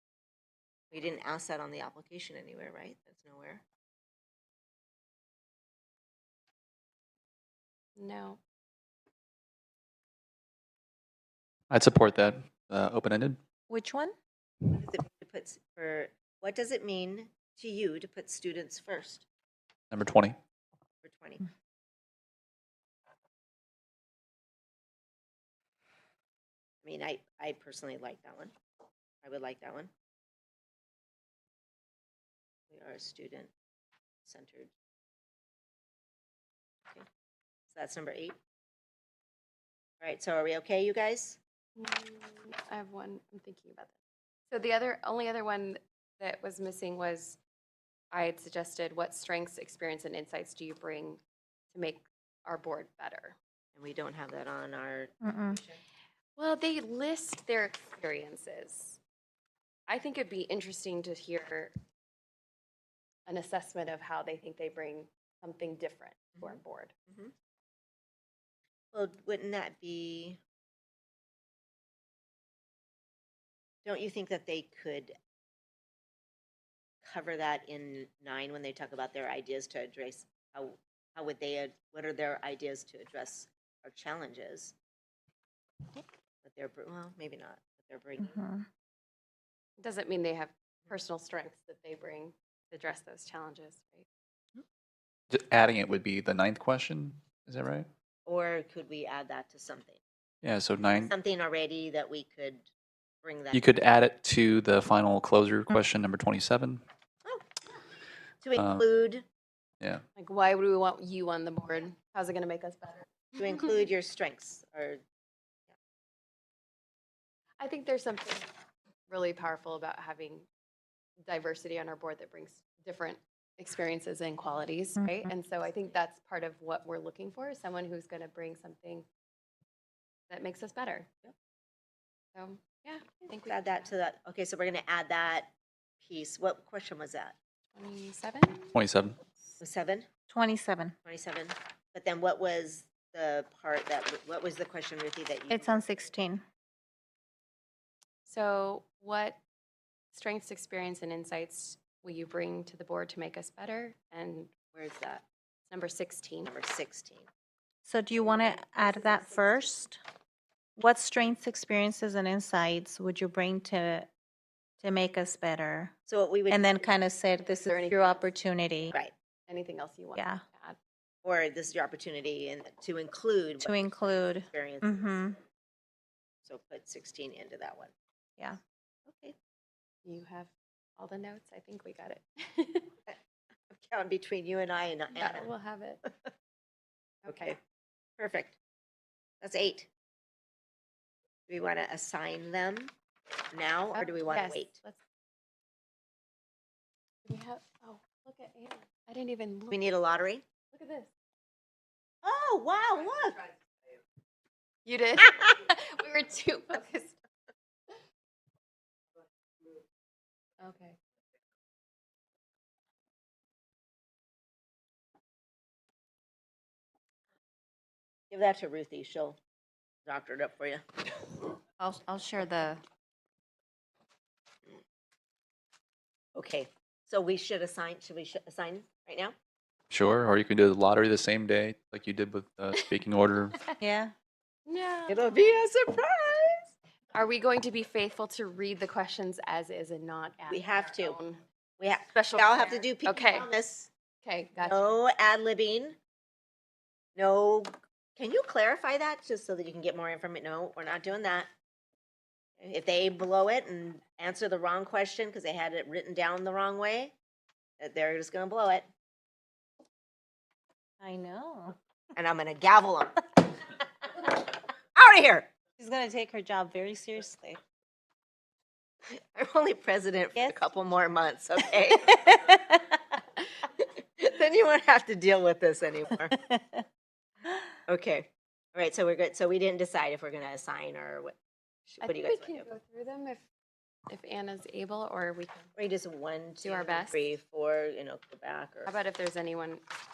We didn't ask that on the application anywhere, right? That's nowhere. No. I'd support that, uh, open-ended. Which one? What does it mean to put s- for, what does it mean to you to put students first Number 20. for twenty? I mean, I, I personally like that one. I would like that one. We are a student-centered. Okay, So that's number eight. All right, so are we okay, you guys? Mm, I have one. I'm thinking about that. So the other, only other one that was missing was I had suggested what strengths, experience, and insights do you bring to make our board better? And we don't have that on our, Well, they list their experiences. I think it'd be interesting to hear an assessment of how they think they bring something different to our board. well, wouldn't that be? Don't you think that they could cover that in nine when they talk about their ideas to address, how, how would they, ad- what are their ideas to address our challenges? But they're, br- well, maybe not, but they're bringing, Doesn't mean they have personal strengths that they bring to address those challenges, right? Just adding it would be the ninth question, is that right? or could we add that to something? Yeah, so nine, Something already that we could bring that. Mm. you could add it to the final closer question, number 27. To uh, include. Like, why would we want you on the board? How's it going to make us better? to include your strengths or I think there's something really powerful about having diversity on our board that brings different experiences and qualities, right? Mm-hmm. Mhm. And so I think that's part of what we're looking for is someone who's going to bring something that makes us better. So, yeah, I think we add that to that. Okay, so we're gonna add that piece. What question was that? 27. 27. Was Seven, 27. twenty-seven? But then what was the part that, what was the question, Ruthie, that you? It's on 16. So, what strengths, experience, and insights will you bring to the board to make us better? And Where's that? number 16. Number sixteen. So do you want to add that first? What strengths, experiences, and insights would you bring to, to make us better? So what we would. And then kind of said, this Is there is anything your else? opportunity Right, Anything else you want Yeah. to add? or this is your opportunity and to include. to what include. Experience. Mm-hmm. So put sixteen into that one. Yeah. Okay, You have all the notes. I think we got it. I'm counting between you and I and Anna. We'll have it. Okay, perfect. That's eight. Do we want to assign them now, or do we want to Yes, wait? let's- Do We have, oh, look at Anna. I didn't even Do look. We need a lottery? Look at this. Oh, wow, look. You did? We were too focused. Okay. Give that to Ruthie, she'll doctor it up for you. I'll, I'll share the, Okay, so we should assign, should we sh- assign right now? Sure, or you can do the lottery the same day, like you did with uh, speaking order. Yeah. No. It'll be a surprise. Are we going to be faithful to read the questions as is and not add? We have our to. own? We have, Special. we all have to care? do PE Okay, on this. okay, gotcha. No ad-libbing. No, can you clarify that just so that you can get more information? No, we're not doing that. If they blow it and answer the wrong question because they had it written down the wrong way, that they're just gonna blow it. I know. And I'm gonna gavel them. Out of here! She's going to take her job very seriously. I'm only president for a Yes. couple more months, okay? Then you won't have to deal with this anymore. Okay. All right, so we're good. So we didn't decide if we're gonna assign or what. sh- I What do you think guys we want to can do? go through them if, if Anna's able, or we can, We just one, two, our best. three, four, you know, go back or. how about if there's anyone?